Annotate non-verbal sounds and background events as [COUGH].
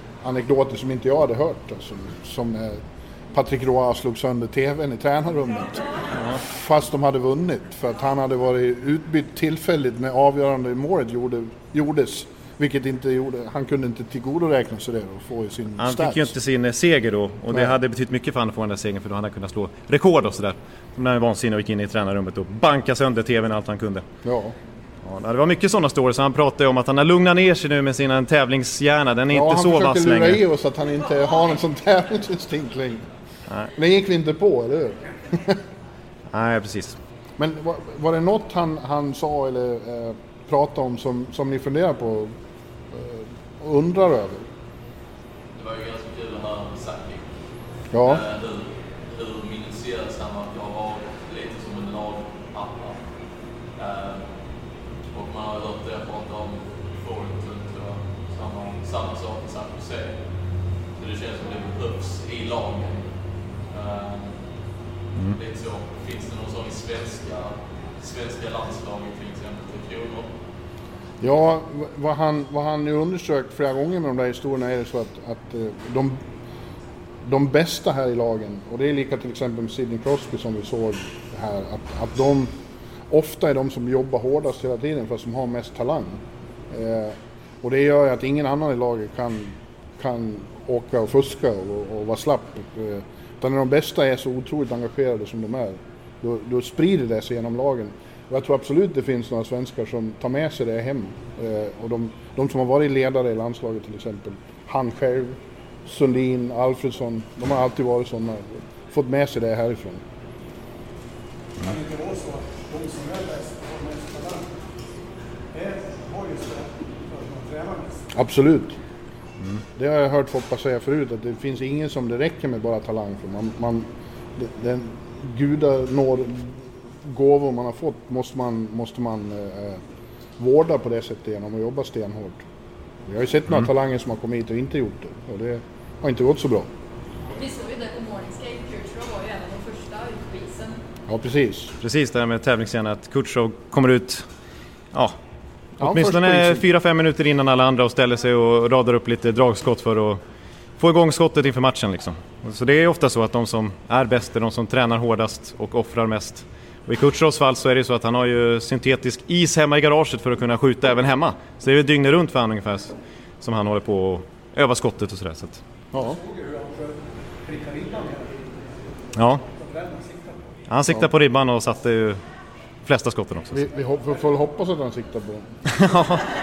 anekdoter som inte jag hade hört. Alltså, som eh, Patrick Roy slog sönder TVn i tränarrummet. Fast de hade vunnit. För att han hade varit utbytt tillfälligt när avgörande målet gjorde, gjordes. Vilket inte gjorde, han kunde inte tillgodoräkna sig det och få i sin Han stats. fick ju inte sin eh, seger då och det Nej. hade betytt mycket för honom att få den där segern för då hade han kunnat slå rekord och sådär. Så när han var vansinnig och gick in i tränarrummet och bankade sönder TVn allt han kunde. Ja. Ja, det var mycket sådana stories. Han pratade om att han har lugnat ner sig nu med sin tävlingshjärna. Den är ja, inte han så vass försökte lura längre. i oss att han inte har en sån tävlingsinstinkt längre. Nej. Det gick vi inte på, eller hur? [LAUGHS] Nej, precis. Men var, var det något han, han sa eller eh, pratade om som, som ni funderar på och undrar över? Det var ju ganska kul att höra med Saki. Ja, Eh, hur, hur minutiös han verkar ha varit. Lite som en lagpappa. Eh, och man har hört det prata om Fortun, tror jag. Samma, samma sak med San Jose. Så det känns som det behövs i lagen. Eh, Lite så. Finns det någon sån i svenska, svenska landslaget till exempel, till Kronor? Ja vad, han, vad han nu undersökt flera gånger med de där historierna är det så att, att eh, de, de bästa här i lagen, och det är lika till exempel med Sidney Crosby som vi såg här, att, att de ofta är de som jobbar hårdast hela tiden för att de har mest talang. Eh, och det gör ju att ingen annan i laget kan, kan åka och fuska och, och vara slapp. Eh, utan när de bästa är så otroligt engagerade som de är, då, då sprider det sig genom lagen. Och jag tror absolut det finns några svenskar som tar med sig det hem. Eh, och de, de som har varit ledare i landslaget till exempel, han själv, Sundin, Alfredsson, de har alltid varit sådana. Fått med sig det härifrån. kan det inte vara så att de som är bäst mest talang är, har just det tränar mest. Absolut. Det har jag hört Foppa säga förut, att det finns ingen som det räcker med bara talang för. Man, man, det- den gudar når gåvor man har fått måste man, måste man eh, vårda på det sättet genom att jobba stenhårt. Vi har ju sett några talanger som har kommit hit och inte gjort det. Och det har inte gått så bra. Vi såg ju det på Morningscape. Kutjerov var ju en av de första ut på isen. Ja, precis. Precis det här med tävlingshjärna, att Kutjov kommer ut ja, Ja, åtminstone först på isen. 4-5 minuter innan alla andra och ställer sig och radar upp lite dragskott för att få igång skottet inför matchen. Liksom. Så det är ofta så att de som är bäst är de som tränar hårdast och offrar mest. Och I Kutjerovs fall så är det så att han har ju syntetisk is hemma i garaget för att kunna skjuta även hemma. Så det är dygnet runt för honom ungefär som han håller på och övar skottet och sådär. Så att, Ja. Han ja, han siktade på. han ribban och satte ju flesta skotten också. Vi, vi hop- får hoppas att han siktar på den. [LAUGHS]